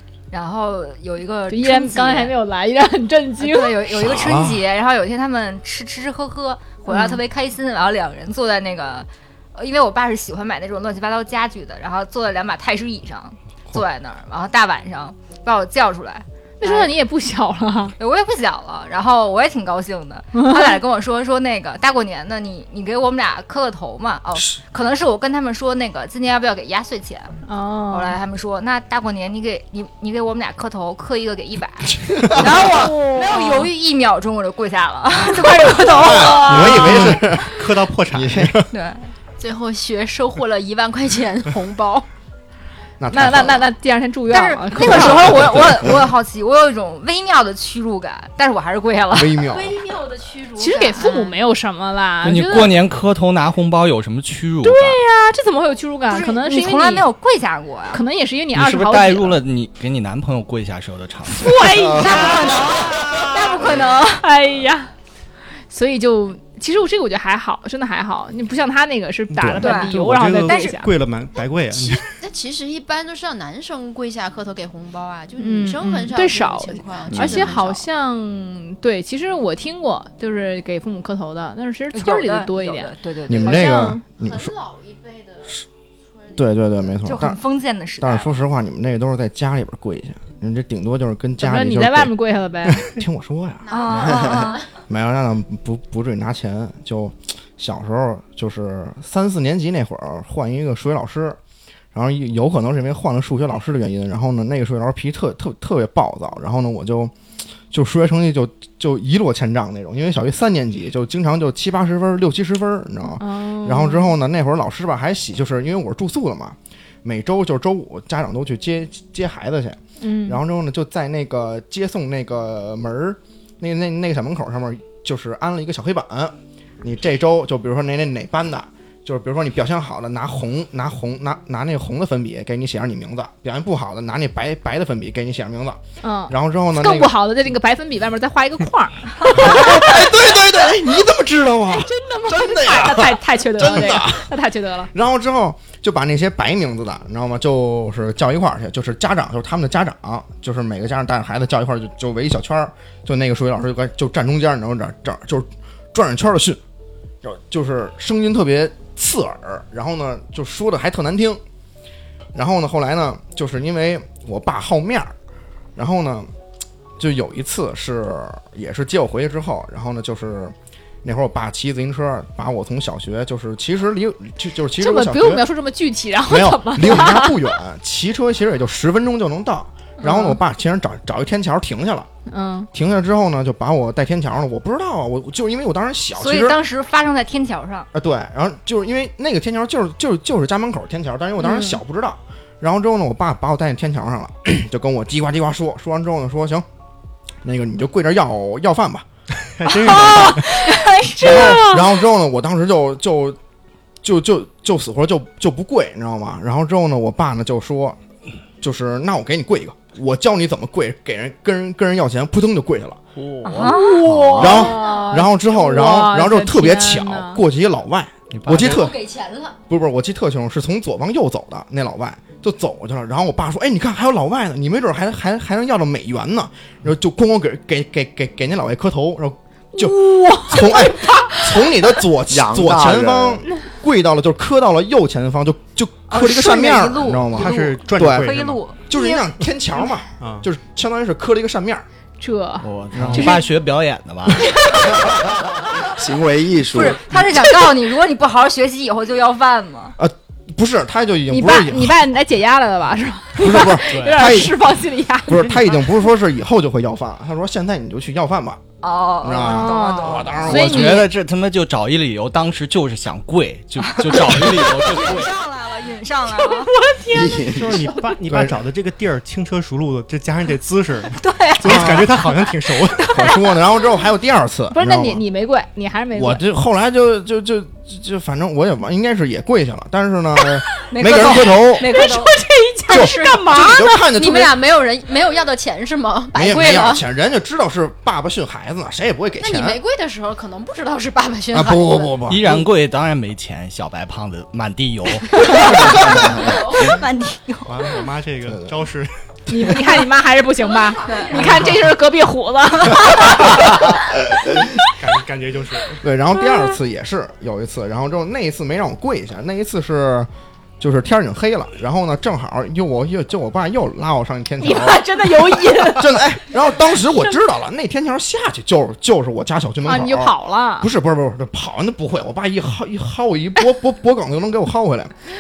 然后有一个依然春节刚才还没有来，依然很震惊。对，有有一个春节，然后有一天他们吃吃吃喝喝，回来嗯特别开心，然后两个人坐在那个，呃因为我爸是喜欢买那种乱七八糟家具的，然后坐在两把太师椅上，坐在那儿，然后大晚上把我叫 出来，哎那时候你也不小了，我也不小了，然后我也挺高兴的。他俩跟我说说那个大过年的，你你给我们俩磕个头嘛。哦，可能是我跟他们说那个今年要不要给压岁钱，后哦，来他们说那大过年你给你你给我们俩磕头，磕一个给一 百。然后我没有犹豫一秒钟，我就跪下了，就开始磕头。我以为是磕到破产。对，最后学收获了一万块钱红包，那那太那好了那那第二天住但院是了，那个时候我我我很好奇，我有一种微妙的屈辱感，但是我还是跪下了。微妙，微妙的屈辱感。其实给父母没有什么啦，就嗯你觉得过年磕头拿红包有什么屈辱？对 呀、啊，这怎么会有屈辱感？可能是你因为从来没有跪下过呀、可能也是因为你你二是十不是好带几入了你给你男朋友跪下时候的场景？ 对呀， 那不可能。 哎呀，所以就其实我这个我觉得还好，真的还好，你不像他那个是打了对半地对油我然后这再个跪下。跪了蛮白 跪啊！那其实一般都是让男生跪下磕头给红包啊，就是嗯女生很嗯少对有这少种情况，而真的且很好少像对，其实我听过，就是给父母磕头的，但是其实村儿里有的多一有点的。对对对，你们这好个像，你说很老一辈的村里对对对，没就错。很但封建的时代。但是说实话，你们那个都是在家里边跪下，你这顶多就是跟怎家么着里你就是在外面跪下了呗？跪听我说呀，哦啊啊 啊！没有让他们不不至于拿钱。就小时候就是三四年级那会儿换一个数学老师，然后有可能是因为换了数学老师的原因，然后呢那个数学老师脾气特特特别暴躁，然后呢我就就数学成绩就就一落千丈那种，因为小学三年级就经常就七八十分儿六七十分儿，你知道吗？哦然后之后呢，那会儿老师吧还喜，就是因为我是住宿的嘛，每周就是周五家长都去接接孩子去，嗯，然后之后呢就在那个接送那个门儿，那那那个小门口上面就是安了一个小黑板，你这周就比如说哪哪哪班的。就是比如说你表现好的拿红拿红拿拿那个红的粉笔给你写上你名字，表现不好的拿那白白的粉笔给你写上名字。嗯，然后之后呢，更那不个好的在那个白粉笔外面再画一个 框儿，哎，对对对，哎你怎么知道啊？真的吗？真的 呀，那太太缺德了，这个那太缺德了。 然后之后就把那些白名字的，你知道吗？就是叫一块儿去，就是家长，就是他们的家长，就是每个家长带着孩子叫一块儿，就就围一小圈儿，就那个数学老师就该就站中间，你知道吗？这这就是转着圈儿的训，就就是声音特别刺耳，然后呢就说的还特难听。然后呢，后来呢，就是因为我爸好面儿，然后呢，就有一次是也是接我回去之后，然后呢就是。那会儿我爸骑自行车把我从小学就是其实离就就是其实这我么小不学用我们要说这么具体，然后 没有怎么，离我们家不远，骑车其实也就十分钟就能到。然后呢，我爸其实找找一天桥停下了，嗯停下之后呢，就把我带天桥了。我不知道啊，我我就是因为我当时小，所其以实当时发生在天桥上，啊，对，然后就是因为那个天桥就是就是就是家门口天桥，但是我当时小不知道。然后之后呢，我爸把我带进天桥上了， 就跟我叽呱叽呱说，说完之后呢，说行，那个你就跪这儿要要饭吧。还真是然后然后之后呢，我当时就就就就就死活就就不跪，你知道吗？然后之后呢，我爸呢就说，就是那我给你跪一个，我教你怎么跪，给人跟人跟人要钱，扑通就跪下了。然后哦然后之后，然后然后就特别巧，过去一老外，你爸我记得 特不给钱了，不是不是，我记得特清楚，是从左往右走的那老外就走过去了。然后我爸说：“哎，你看还有老外呢，你没准还还还能要到美元呢。”然后就咣咣给给给给给那老外磕头，然后就从哎从你的左杨左大前方跪到了，就磕到了右前方，就就磕了一个扇面哦儿，顺着一路你知道吗？他是转对着黑跪的，路就是那样天桥嘛，啊，就是相当于是磕了一个扇面儿。这我操，你爸学表演的吧？行为艺术不是，他是想告诉你，如果你不好好学习，以后就要饭 嘛。不是，他就已经你不爸是以你爸来解压来了吧？是吧？不是不是，有他点已释放心理压力。 不是他已经不是说是以后就会要饭了，他说现在你就去要饭吧。哦，你知道吗懂了懂了。。当 然所以我你觉得这他妈就找一理由，当时就是想跪，就就找一理由就跪上来了，引上 来了， 就是你爸你爸对找的这个地儿轻车熟路的，这加上这姿 势，对，就感觉他好像挺熟 的。可说呢。然后之后还有第二次，不是，知那道你吗你没跪，你还是没跪我，这后来就就就就就反正我也忘，应该是也跪下了，但是呢没没给人磕磕头，没磕头，就事干嘛？就你就看着你特们别。俩没有人没有要到钱是吗？没白有跪没有了。钱，人家知道是爸爸训孩子呢，谁也不会给 那钱。你没跪的时候，可能不知道是爸爸训啊孩子。不不不不，依然跪，当然没钱。小白胖子满地游， 满地有。完了，我妈这个招式，你你看你妈还是不行吧？你看这就是隔壁虎子，感感觉就是对，然后第二次也是有一次，然后之后那一次没让我跪下，那一次是就是天儿已经黑了，然后呢正好又我又就我爸又拉我上天桥你，妈真的有瘾 真的哎，然后当时我知道了，那天桥下去就是就是我家小区门啊！口，你就跑了不，是不是不是不是跑那不会，我爸一薅一薅我一脖脖脖梗就能给我薅回来。